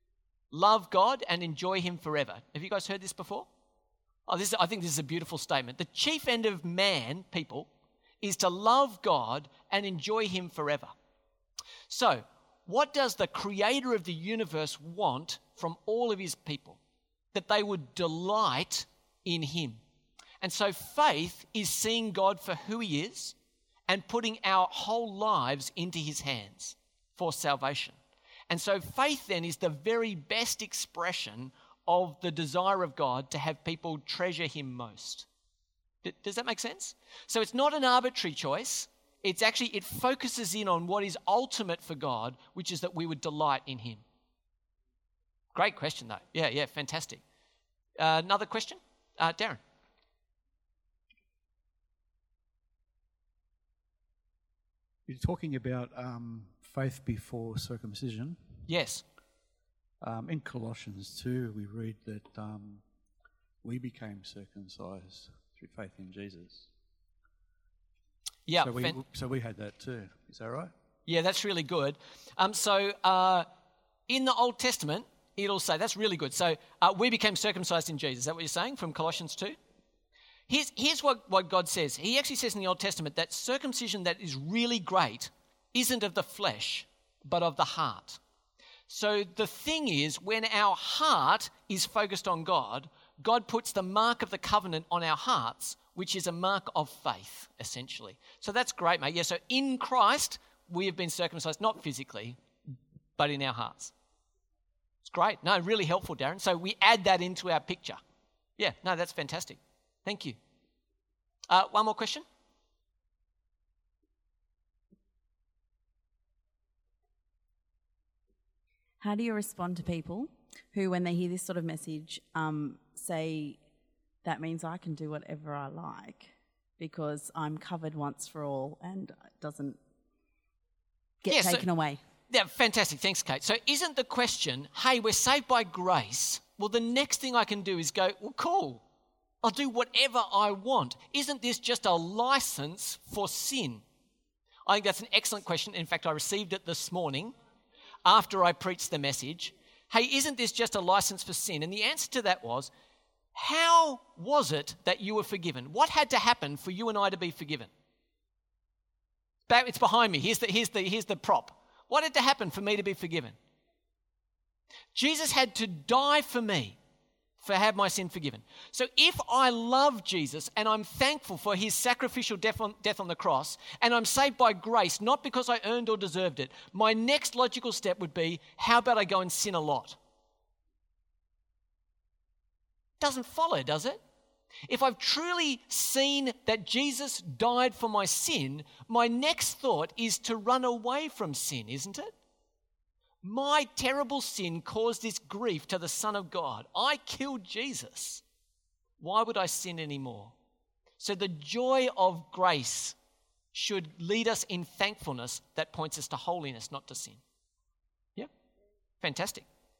love God and enjoy Him forever. Have you guys heard this before? Oh, this, I think this is a beautiful statement. The chief end of man, people, is to love God and enjoy Him forever. So, what does the creator of the universe want from all of his people? That they would delight in Him. And so, faith is seeing God for who He is and putting our whole lives into His hands for salvation. And so, faith then is the very best expression of the desire of God to have people treasure Him most. Does that make sense? So it's not an arbitrary choice. It's actually, it focuses in on what is ultimate for God, which is that we would delight in Him. Great question, though. Yeah, yeah, fantastic. Uh, another question? Uh, Darren. You're talking about um, faith before circumcision. Yes. Um, in Colossians 2, we read that um, we became circumcised through faith in Jesus. Yeah, so, we, fan- so we had that too. Is that right? Yeah, that's really good. Um, so uh, in the Old Testament, it'll say, that's really good. So uh, we became circumcised in Jesus. Is that what you're saying from Colossians 2? Here's, here's what, what God says. He actually says in the Old Testament that circumcision that is really great isn't of the flesh, but of the heart. So the thing is, when our heart is focused on God, God puts the mark of the covenant on our hearts, which is a mark of faith, essentially. So that's great, mate. Yeah, so in Christ, we have been circumcised, not physically, but in our hearts. It's great. No, really helpful, Darren. So we add that into our picture. Yeah, no, that's fantastic. Thank you. Uh, one more question? How do you respond to people who, when they hear this sort of message, um, say, that means I can do whatever I like because I'm covered once for all and it doesn't get Yeah, so- taken away? Yeah, fantastic. Thanks, Kate. So, isn't the question, hey, we're saved by grace? Well, the next thing I can do is go, well, cool. I'll do whatever I want. Isn't this just a license for sin? I think that's an excellent question. In fact, I received it this morning after I preached the message. Hey, isn't this just a license for sin? And the answer to that was, how was it that you were forgiven? What had to happen for you and I to be forgiven? It's behind me. Here's the, here's, the, here's the prop. What had to happen for me to be forgiven? Jesus had to die for me for have my sin forgiven. So if I love Jesus and I'm thankful for his sacrificial death on, death on the cross and I'm saved by grace, not because I earned or deserved it, my next logical step would be how about I go and sin a lot? Doesn't follow, does it? If I've truly seen that Jesus died for my sin, my next thought is to run away from sin, isn't it? My terrible sin caused this grief to the Son of God. I killed Jesus. Why would I sin anymore? So the joy of grace should lead us in thankfulness that points us to holiness, not to sin. Yeah? Fantastic.